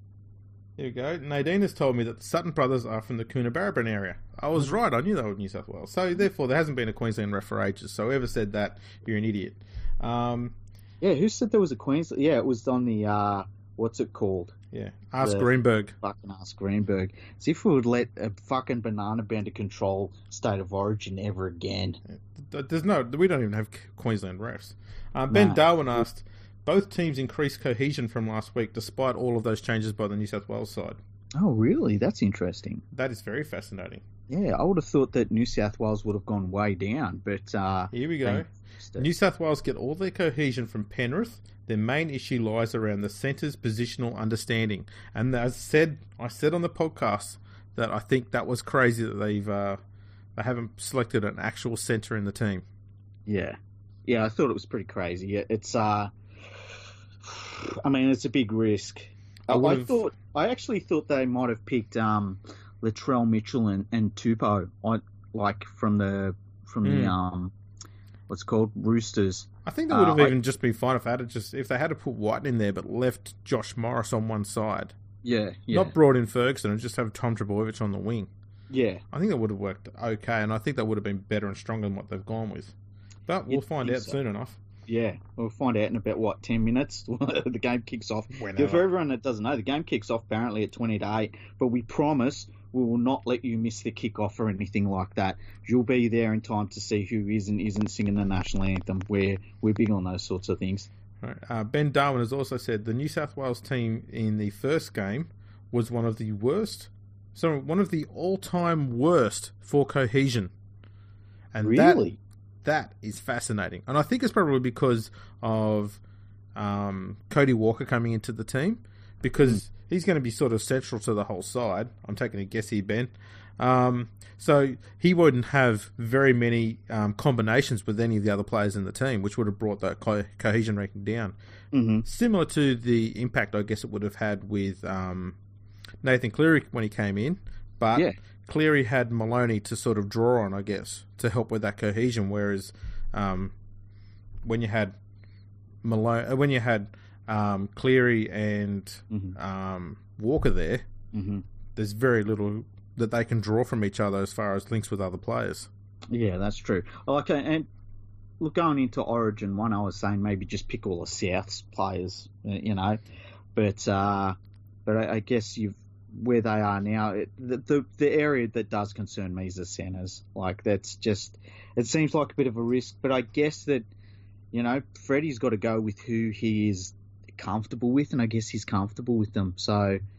"Here we go." Nadine has told me that the Sutton brothers are from the Coonabarabran area. I Mm-hmm. was right. I knew they were New South Wales. So therefore, there hasn't been a Queensland ref for ages. So whoever said that, you're an idiot. Um, Yeah, who said there was a Queensland? Yeah, it was on the uh, what's it called? yeah. Ask Yeah. Greenberg. Fucking ass Greenberg. See if we would let a fucking banana bender control state of origin ever again. Th- There's no. We don't even have Queensland refs. Uh, ben No. Darwin asked, "Both teams increased cohesion from last week, despite all of those changes by the New South Wales side." Oh, really? That's interesting. That is very fascinating. Yeah, I would have thought that New South Wales would have gone way down, but uh, Here we go. Thank- New South Wales get all their cohesion from Penrith. Their main issue lies around the centre's positional understanding. And as said, I said on the podcast that I think that was crazy that they've uh, they haven't selected an actual centre in the team. yeah, yeah, I thought it was pretty crazy. It- It's, uh, I mean, it's a big risk. I I, would've- thought, I actually thought they might have picked um, Latrell Mitchell and, and Tupou on like from the from Mm. the um, what's it called Roosters. I think that would have Uh, I- even just been fine if they had just if they had to put White in there, but left Josh Morris on one side, Yeah, yeah, not brought in Ferguson, and just have Tom Trebojevic on the wing. yeah. I think that would have worked okay, and I think that would have been better and stronger than what they've gone with. But we'll You'd find think out so. soon enough. Yeah, we'll find out in about what ten minutes. the game kicks off. Yeah, for Whenever. everyone that doesn't know, the game kicks off apparently at twenty to eight. But we promise we will not let you miss the kickoff or anything like that. You'll be there in time to see who is and isn't singing the national anthem. We're we're big on those sorts of things. Right. Uh, ben Darwin has also said the New South Wales team in the first game was one of the worst, so one of the all-time worst for cohesion. And Really? that, that is fascinating, and I think it's probably because of um, Cody Walker coming into the team because he's going to be sort of central to the whole side. I'm taking a guess here, Ben. Um, so he wouldn't have very many um, combinations with any of the other players in the team, which would have brought that co- cohesion ranking down hmm similar to the impact I guess it would have had with um, Nathan Cleary when he came in, but Yeah. Cleary had Maloney to sort of draw on, I guess, to help with that cohesion. Whereas um, when you had Malone, uh, when you had um, Cleary and Mhm. um, Walker there, hmm there's very little that they can draw from each other as far as links with other players. Yeah, that's true. Oh, Okay, and look, going into Origin one, I was saying maybe just pick all the South's players, uh, you know, but uh, but I, I guess you've where they are now. It, the, the the area that does concern me is the centres. Like that's just it seems like a bit of a risk, but I guess that you know Freddie's got to go with who he is comfortable with, and I guess he's comfortable with them. So.